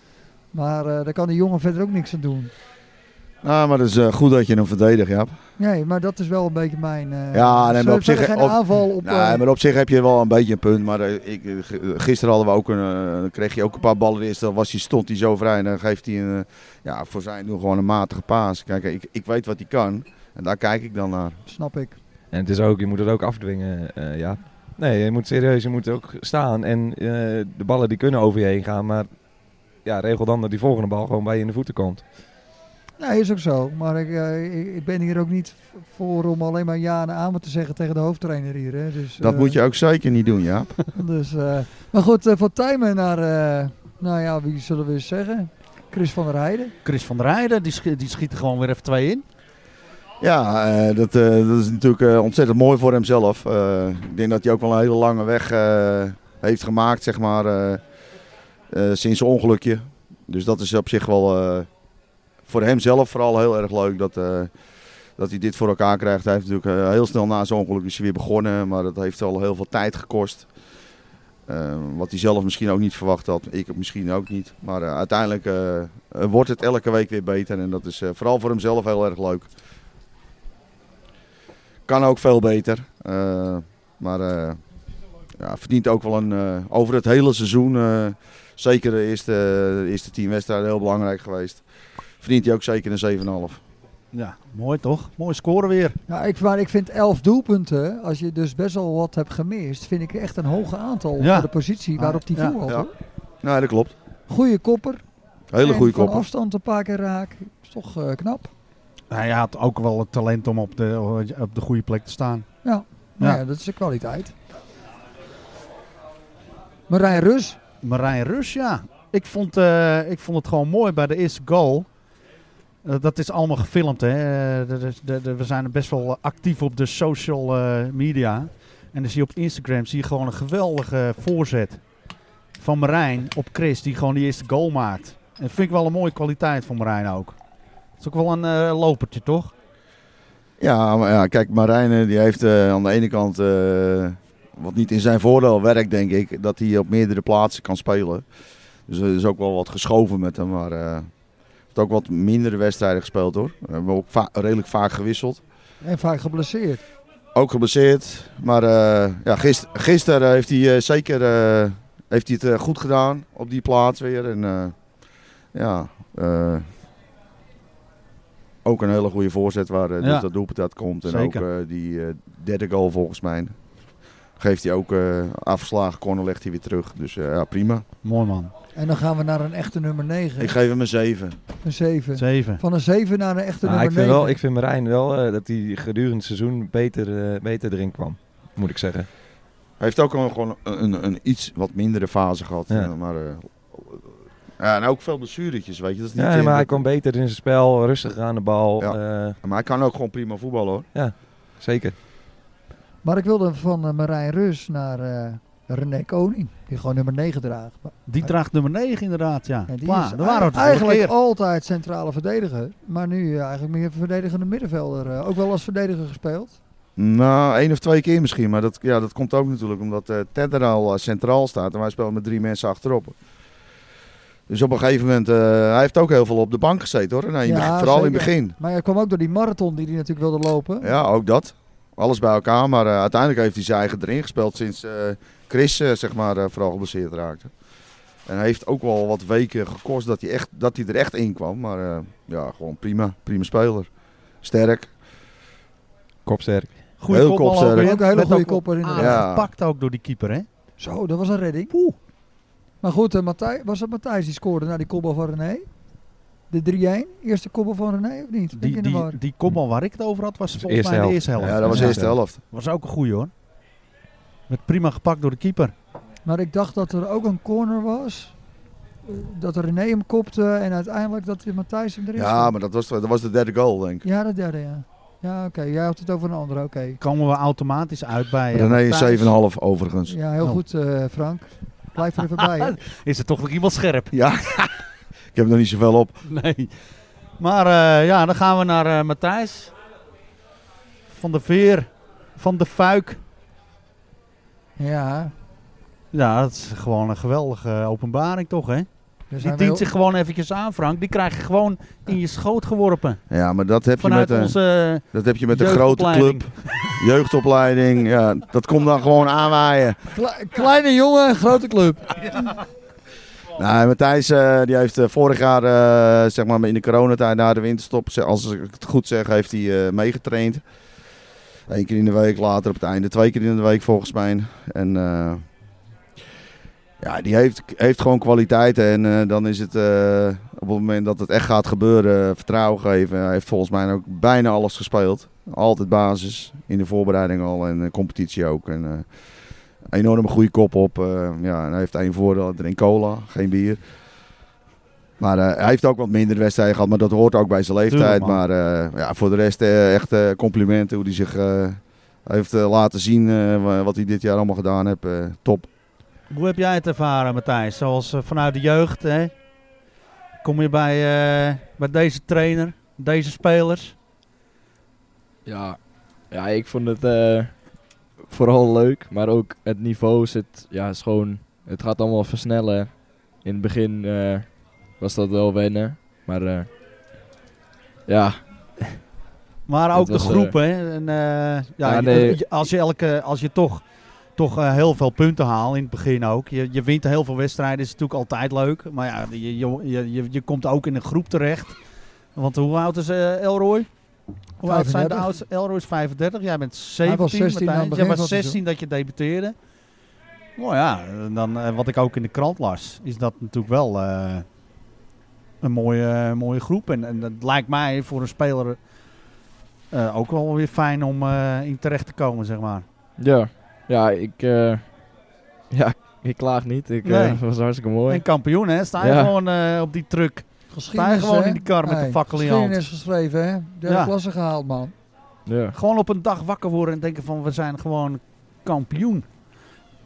Maar eh, daar kan die jongen verder ook niks aan doen. Nou, maar het is eh, goed dat je hem verdedigt, Jaap. Nee, maar dat is wel een beetje mijn... eh, Ja, nee, ze maar hebben op zich, verder geen op- aanval op... eh, nee, maar op zich heb je wel een beetje een punt. Maar eh, ik, eh, g- gisteren hadden we ook een, eh, kreeg je ook een paar ballen eerst. Dan was hij, stond hij zo vrij en dan geeft hij een, eh, ja, voor zijn doen gewoon een matige paas. Kijk, ik, ik weet wat hij kan en daar kijk ik dan naar. Snap ik. En het is ook, je moet het ook afdwingen, eh, ja. Nee, je moet serieus, je moet ook staan. En eh, de ballen die kunnen over je heen gaan, maar ja, regel dan dat die volgende bal gewoon bij je in de voeten komt. Nee, is ook zo. Maar ik, eh, ik- ik ben hier ook niet voor om alleen maar ja en amen te zeggen tegen de hoofdtrainer hier. Hè. Dus, Dat eh, moet je ook zeker niet doen, Jaap. Dus, eh, maar goed, eh, van Tijmen naar, eh, nou ja, wie zullen we eens zeggen? Chris van der Heijden. Chris van der Heijden, die, schi- die schiet er gewoon weer even twee in. Ja, eh, dat, eh, dat is natuurlijk eh, ontzettend mooi voor hemzelf. Eh, ik denk dat hij ook wel een hele lange weg eh, heeft gemaakt, zeg maar, eh, eh, sinds zijn ongelukje. Dus dat is op zich wel eh, voor hemzelf vooral heel erg leuk dat, eh, dat hij dit voor elkaar krijgt. Hij heeft natuurlijk eh, heel snel na zijn ongeluk is hij weer begonnen, maar dat heeft al heel veel tijd gekost. Eh, wat hij zelf misschien ook niet verwacht had, ik misschien ook niet. Maar eh, uiteindelijk eh, eh, wordt het elke week weer beter en dat is eh, vooral voor hemzelf heel erg leuk. Kan ook veel beter. Eh, maar eh, ja, verdient ook wel een. eh, over het hele seizoen. eh, zeker de eerste, de eerste tien wedstrijden heel belangrijk geweest. Verdient hij ook zeker een 7,5. Ja, mooi toch? Mooi scoren weer. Ja, ik, maar ik vind 11 doelpunten, als je dus best wel wat hebt gemist, vind ik echt een hoog aantal Ja. Ah, voor de positie waarop die Ja, voetbal. ja. Nou, dat klopt. Goeie kopper. Hele En goede van kopper. afstand een paar keer raak. Is toch eh, knap. Hij had ook wel het talent om op de, op de goede plek te staan. Ja. Nou Ja. ja, dat is de kwaliteit. Marijn Rus. Marijn Rus, ja. Ik vond, eh, ik vond het gewoon mooi bij de eerste goal. Eh, dat is allemaal gefilmd, hè. Eh, dat is- dat- dat- we zijn best wel actief op de social eh, media. En dan zie je op Instagram zie je gewoon een geweldige voorzet van Marijn op Chris, die gewoon die eerste goal maakt. En dat vind ik wel een mooie kwaliteit van Marijn ook. Het is ook wel een eh, lopertje, toch? Ja, maar ja, kijk, Marijn eh, die heeft eh, aan de ene kant, eh, wat niet in zijn voordeel werkt, denk ik, dat hij op meerdere plaatsen kan spelen. Dus er is ook wel wat geschoven met hem, maar eh, hij heeft ook wat mindere wedstrijden gespeeld hoor. We hebben ook va- redelijk vaak gewisseld. En vaak geblesseerd. Ook geblesseerd. Maar eh, ja, gister, gisteren heeft hij eh, zeker eh, heeft hij het eh, goed gedaan op die plaats weer. En, eh, ja, eh, ook een hele goede voorzet waar eh, dus Ja. dat doelpunt uit komt. En Zeker. ook eh, die eh, derde goal volgens mij geeft hij ook eh, afgeslagen. Corner legt hij weer terug. Dus eh, ja, prima. Mooi man. En dan gaan we naar een echte nummer 9. Ik geef hem een 7. Een 7. Zeven. Van een 7 naar een echte Nou, Maar ik, nummer vind 9. wel, ik vind Marijn wel eh, dat hij gedurende het seizoen beter, eh, beter erin kwam, moet ik zeggen. Hij heeft ook een, gewoon een, een, een iets wat mindere fase gehad. Ja. eh, Maar, eh, ja, en ook veel blessuretjes, weet je. Dat is niet Ja, eh, maar hij dat- kwam beter in zijn spel, rustig aan de bal. eh. maar hij kan ook gewoon prima voetballen hoor. Ja, zeker. Maar ik wilde van eh, Marijn Rus naar eh, René Koning, die gewoon nummer 9 draagt. Maar- Die draagt nummer 9 inderdaad, ja. die Klaar, is daar waren we het vorige eigenlijk keer. altijd centrale verdediger, maar nu eh, eigenlijk meer verdedigende middenvelder. eh, ook wel als verdediger gespeeld. Nou, één of twee keer misschien. Maar dat, ja, dat komt ook natuurlijk omdat eh Ted er al eh, centraal staat. En wij spelen met drie mensen achterop. Dus op een gegeven moment... eh, hij heeft ook heel veel op de bank gezeten hoor. Nee, in het begin- Nou, vooral in het zeker. begin. Maar hij kwam ook door die marathon die hij natuurlijk wilde lopen. Ja, ook dat. Alles bij elkaar. Maar eh, uiteindelijk heeft hij zijn eigen erin gespeeld sinds eh, Chris eh, zeg maar, eh, vooral geblesseerd raakte. En hij heeft ook wel wat weken gekost dat hij, echt, dat hij er echt in kwam. Maar eh, ja, gewoon prima. Prima speler. Sterk. Kopsterk. Goeie Heel kopbal ook kopsterk. weer. Ook een hele Werd goede kopper inderdaad. Aangepakt ook door die keeper, hè? Zo, dat was een redding. Maar goed, eh, Matthij- was het Matthijs die scoorde na die kopbal van René? De 3-1, eerste kopbal van René of niet? nou Ben ik Die, in de die, war? die kopbal waar ik het over had, was volgens eerste mij de helft. eerste helft. Ja, dat was de eerste helft. Was ook een goeie hoor. Werd prima gepakt door de keeper. Maar ik dacht dat er ook een corner was. eh, Dat René hem kopte en uiteindelijk dat die Matthijs hem erin Ja, schoot. maar dat was, dat was de derde goal, denk ik. Ja, dat derde, ja. Ja, oké. Jij had het over een andere, oké. Komen we automatisch uit bij... eh, René is Matthijs. 7,5 overigens. Ja, heel Oh. goed, eh, Frank. Blijf er even bij. hè. Is er toch nog iemand scherp? Ja, ik heb nog niet zoveel op. Nee. Maar eh, ja, dan gaan we naar eh, Matthijs. Van de Veer. Van de Fuik. Ja. Ja, dat is gewoon een geweldige openbaring toch, hè? zijn Die we dient heel- zich gewoon eventjes aan, Frank. Die krijg je gewoon in je schoot geworpen. Ja, maar dat heb Vanuit je met, onze, een, eh, dat heb je met een grote jeugdopleiding. club. Jeugdopleiding. Ja, dat komt dan gewoon aanwaaien. Kle- kleine jongen, grote club. Nou, en Matthijs eh, die heeft eh, vorig jaar, eh, zeg maar in de coronatijd na de winterstop, ze- als ik het goed zeg, heeft hij eh, meegetraind. Eén keer in de week, later op het einde twee keer in de week volgens mij. En eh, ja, die heeft, heeft gewoon kwaliteiten. En eh, dan is het eh, op het moment dat het echt gaat gebeuren, eh, vertrouwen geven. Hij heeft volgens mij ook bijna alles gespeeld. Altijd basis, in de voorbereiding al en eh, competitie ook. En, eh, enorme goede kop op. eh, ja, en hij heeft één voordeel, drink cola, geen bier. Maar eh, hij heeft ook wat minder wedstrijden gehad, maar dat hoort ook bij zijn leeftijd. Tuurlijk, maar man. eh, ja, voor de rest eh, echt eh, complimenten hoe hij zich eh, heeft eh, laten zien eh, wa- wat hij dit jaar allemaal gedaan heeft. eh, top. Hoe heb jij het ervaren, Matthijs? Zoals eh, vanuit de jeugd, hè? Kom je bij, eh, bij deze trainer, deze spelers? Ja, ja ik vond het eh, vooral leuk, maar ook het niveau zit, ja, is gewoon, het gaat allemaal versnellen. In het begin eh, was dat wel wennen, maar eh, ja. Maar Het ook de was, eh, groep, hè? En, eh, ja, Ja, je- nee. je- als, je elke, als je toch, toch eh, heel veel punten haalt in het begin ook. Je, je wint heel veel wedstrijden, is natuurlijk altijd leuk. Maar ja, je, je, je, je, je komt ook in een groep terecht. Want hoe oud is eh, Elroy? Hoe oud zijn de 35. oudste? Elroy is 35, jij bent 17. was 16 aan het Matthijs. begin van Jij was het seizoen. 16 dat je debuteerde. Nou ja, en dan, eh, wat ik ook in de krant las, is dat natuurlijk wel eh, een mooie, mooie groep. En, en dat lijkt mij voor een speler eh, ook wel weer fijn om eh, in terecht te komen, zeg maar. Ja, ja, ik, eh, ja, ik klaag niet. Ik, eh, Nee. was hartstikke mooi. En kampioen, hè? Sta je Ja. gewoon eh, op die truck. Sta je Geschiedenis, gewoon hè? in die kar met Hey, de fakkel in je hand. Geschiedenis geschreven, hè? Derde Ja. klasse gehaald, man. Ja. Gewoon op een dag wakker worden en denken van, we zijn gewoon kampioen.